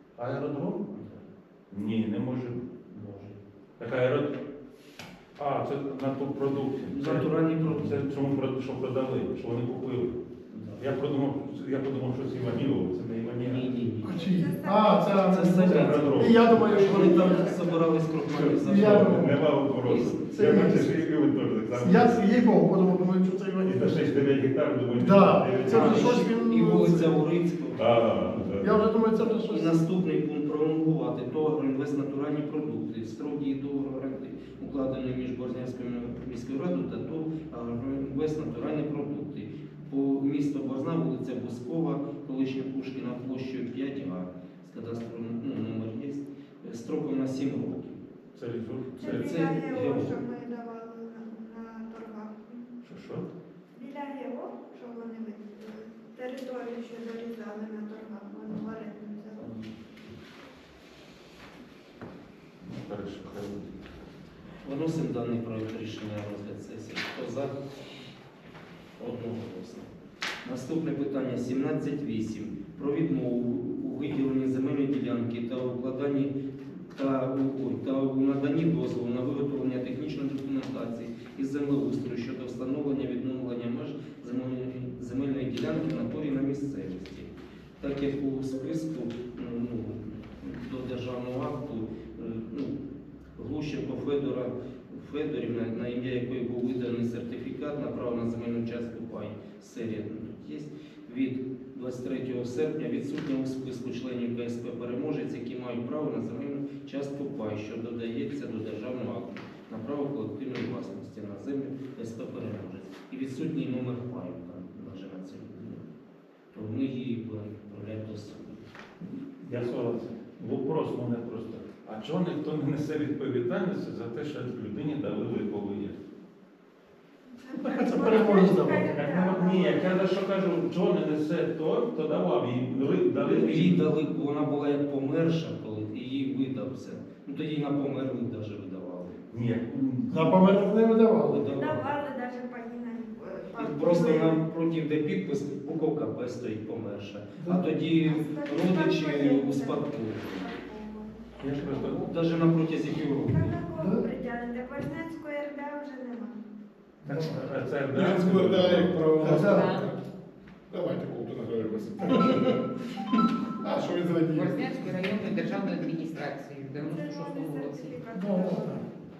Аеродром? Ні, не може. Може. Так аеродром. А, це на ту продукцію. Натуральні продукти. Це чому що продали, що вони купили. Я подумав, я подумав, що це Іванілово, це не Ні, Іванілово. ні, ні. а чи? А, Це це... селяни. аеродром. І я думаю, що Вони там собирались крохмалі за Я Нема вопросу. Це Я є. бачу, що і ви теж так Я само. з її подумав, думаю, що це І Іванів. 6-9 гектарів думаю, Да, це вже щось він- І вулиця Урицького. А, да. Я вже думаю, це вже І щось. наступний пункт пролонгувати то агроінвест натуральні продукти. Строк дії договору оренди укладений між Борзнянською міською радою та то агроінвест натуральні продукти. По місту Борзна, вулиця Бускова, колишня Пушкіна площею 5 га. З кадастром ну, номер є. Строком на 7 років. Це різок. Це Це це гео. ГЕО, що ми давали на, на торгах. що, що? Біля ГЕО, що вони територію, що зарізали на торгах, вони в оренду взяли. Виносимо даний проект рішення на розгляд сесії. Хто за? Одноголосно. Наступне питання 17.8. Про відмову у виділенні земельної ділянки та укладанні та, та у наданні дозволу на виготовлення технічної документації із землеустрою щодо встановлення відновлення меж земельної, ділянки на торі на місцевості. Так як у списку ну, до державного акту е, ну, Глущенко Федора Федорівна, на ім'я якої був виданий сертифікат на право на земельну частку пай. Серія ну, тут є. Від 23 серпня відсутня у списку членів КСП переможець, які мають право на земельну частку пай, що додається до державного акту на право колективної власності землю КСП переможець. І відсутній номер паю навіть на цій людині. То ми її відправляти до суду. Я согласен. Вопрос у мене просто. А чого ніхто не несе відповідальності за те, що людині дали? Це Так, це переможе здавати. Ну, ні, я за що кажу, чого не несе то, то давав їй. Дали, дали Їй дали, вона була як померша, коли і їй видався. Ну тоді на померлих навіть. Ні. На помилок не видавали. Видавали. Давали навіть пані Просто нам проти де підпис буковка П стоїть померша. А тоді родичі успадковували. Я ж просто Навіть на протязі півроку. На такого притягнете. Борзнянської РДА вже нема. так, це Я як право Давайте колту на Григорія А що він зрадіє? Борзнянської районної державної адміністрації в 96-му році.